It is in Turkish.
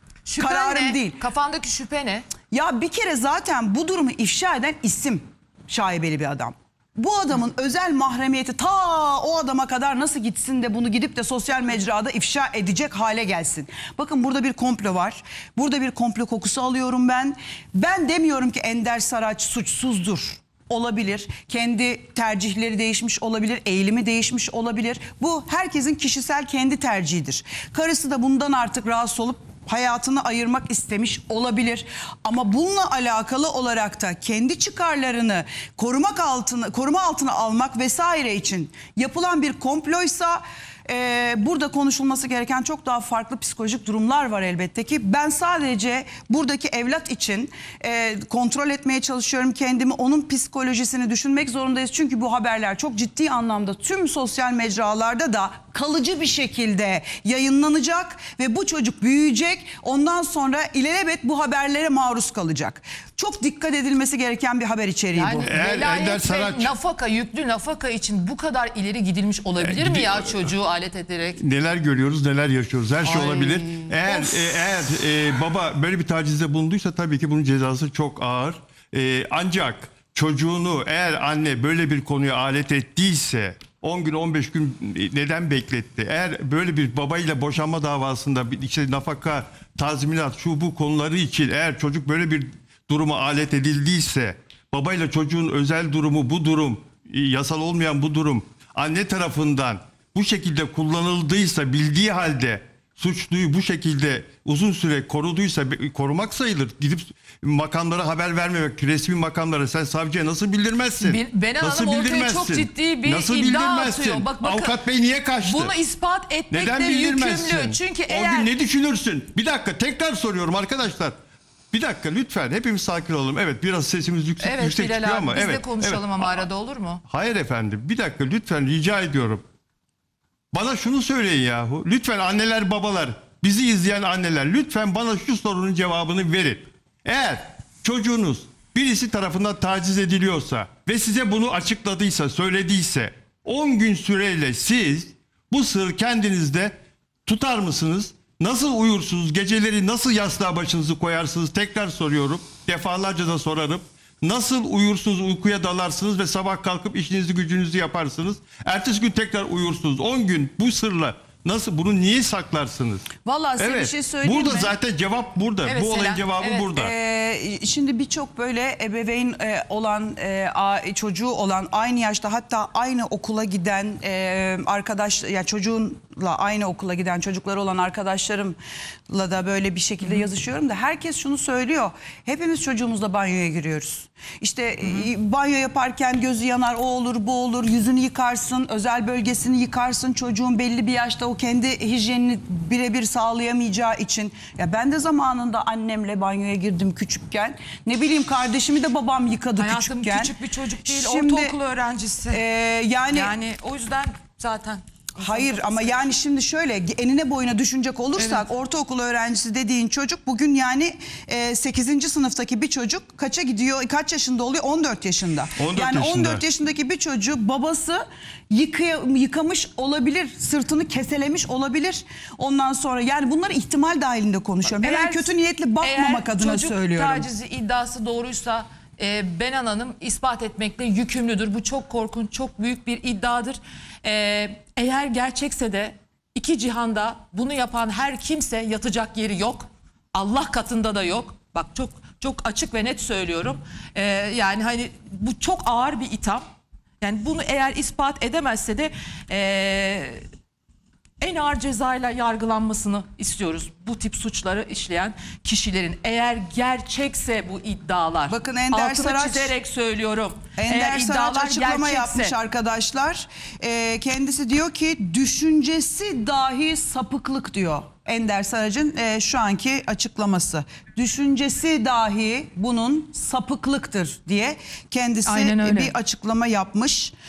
Şüphen kararım ne? değil. Kafandaki şüphe ne? Ya bir kere zaten bu durumu ifşa eden isim şaibeli bir adam. Bu adamın özel mahremiyeti ta o adama kadar nasıl gitsin de bunu gidip de sosyal mecrada ifşa edecek hale gelsin. Bakın burada bir komplo var. Burada bir komplo kokusu alıyorum ben. Ben demiyorum ki Ender Saraç suçsuzdur. Olabilir. Kendi tercihleri değişmiş olabilir. Eğilimi değişmiş olabilir. Bu herkesin kişisel kendi tercihidir. Karısı da bundan artık rahatsız olup hayatını ayırmak istemiş olabilir. Ama bununla alakalı olarak da kendi çıkarlarını korumak altına koruma altına almak vesaire için yapılan bir komploysa e, burada konuşulması gereken çok daha farklı psikolojik durumlar var elbette ki. Ben sadece buradaki evlat için e, kontrol etmeye çalışıyorum kendimi. Onun psikolojisini düşünmek zorundayız. Çünkü bu haberler çok ciddi anlamda tüm sosyal mecralarda da kalıcı bir şekilde yayınlanacak ve bu çocuk büyüyecek. Ondan sonra ilelebet bu haberlere maruz kalacak. Çok dikkat edilmesi gereken bir haber içeriği bu. Yani Eğer velayet Ender ve Saraç- nafaka, yüklü nafaka için bu kadar ileri gidilmiş olabilir mi gidi- ya çocuğu alet ederek? neler görüyoruz, neler yaşıyoruz. Her şey Ay, olabilir. Eğer e, eğer e, baba böyle bir tacizde bulunduysa tabii ki bunun cezası çok ağır. E, ancak çocuğunu eğer anne böyle bir konuya alet ettiyse 10 gün 15 gün neden bekletti? Eğer böyle bir babayla boşanma davasında bir işte nafaka, tazminat şu bu konuları için eğer çocuk böyle bir duruma alet edildiyse babayla çocuğun özel durumu bu durum e, yasal olmayan bu durum anne tarafından bu şekilde kullanıldıysa bildiği halde suçluyu bu şekilde uzun süre koruduysa korumak sayılır. Gidip makamlara haber vermemek, resmi makamlara sen savcıya nasıl bildirmezsin? Bil- Benan nasıl Hanım bildirmezsin? çok ciddi bir nasıl iddia atıyor. Bak, bakın, Avukat bey niye kaçtı? Bunu ispat etmekte Neden bildirmezsin? yükümlü. Çünkü o eğer gün ne düşünürsün? Bir dakika tekrar soruyorum arkadaşlar. Bir dakika lütfen hepimiz sakin olalım. Evet biraz sesimiz yüksek, Evet yüksek Bilal çıkıyor abi ama biz evet. de konuşalım evet. ama arada olur mu? Hayır efendim bir dakika lütfen rica ediyorum. Bana şunu söyleyin yahu. Lütfen anneler babalar bizi izleyen anneler lütfen bana şu sorunun cevabını verin. Eğer çocuğunuz birisi tarafından taciz ediliyorsa ve size bunu açıkladıysa söylediyse 10 gün süreyle siz bu sır kendinizde tutar mısınız? Nasıl uyursunuz? Geceleri nasıl yastığa başınızı koyarsınız? Tekrar soruyorum. Defalarca da sorarım. Nasıl uyursunuz, uykuya dalarsınız ve sabah kalkıp işinizi gücünüzü yaparsınız? Ertesi gün tekrar uyursunuz. 10 gün bu sırla nasıl bunu niye saklarsınız? Vallahi size bir şey söyleyeyim burada mi? zaten cevap burada. Evet, bu olayın Selen, cevabı evet. burada. Ee, şimdi birçok böyle ebeveyn e, olan e, a- çocuğu olan aynı yaşta hatta aynı okula giden e, arkadaş ya çocuğun aynı okula giden çocukları olan arkadaşlarımla da böyle bir şekilde yazışıyorum da herkes şunu söylüyor. Hepimiz çocuğumuzla banyoya giriyoruz. İşte e, banyo yaparken gözü yanar, o olur, bu olur. Yüzünü yıkarsın, özel bölgesini yıkarsın. Çocuğun belli bir yaşta o kendi hijyenini birebir sağlayamayacağı için. Ya ben de zamanında annemle banyoya girdim küçükken. Ne bileyim kardeşimi de babam yıkadı Hayatım küçükken. küçük bir çocuk değil, Şimdi, ortaokul öğrencisi. e, yani yani o yüzden zaten. Hayır ama yani şimdi şöyle enine boyuna düşünecek olursak ortaokul öğrencisi dediğin çocuk bugün yani e, 8. sınıftaki bir çocuk kaça gidiyor kaç yaşında oluyor 14 yaşında. 14 yani yaşında. 14 yaşındaki bir çocuğu babası yıkaya, yıkamış olabilir sırtını keselemiş olabilir ondan sonra yani bunları ihtimal dahilinde konuşuyorum. Hemen kötü niyetli bakmamak eğer adına çocuk söylüyorum. tacizi iddiası doğruysa e, Benan Hanım ispat etmekle yükümlüdür. Bu çok korkunç, çok büyük bir iddiadır. E, eğer gerçekse de iki cihanda bunu yapan her kimse yatacak yeri yok. Allah katında da yok. Bak çok çok açık ve net söylüyorum. E, yani hani bu çok ağır bir itham. Yani bunu eğer ispat edemezse de e, en ağır cezayla yargılanmasını istiyoruz. Bu tip suçları işleyen kişilerin eğer gerçekse bu iddialar. Bakın Ender altını Saraç- çizerek söylüyorum. Ender eğer Saraç iddialar açıklama gerçekse. yapmış arkadaşlar. Ee, kendisi diyor ki düşüncesi dahi sapıklık diyor. Ender Saraç'ın e, şu anki açıklaması. Düşüncesi dahi bunun sapıklıktır diye kendisi Aynen öyle. bir açıklama yapmış.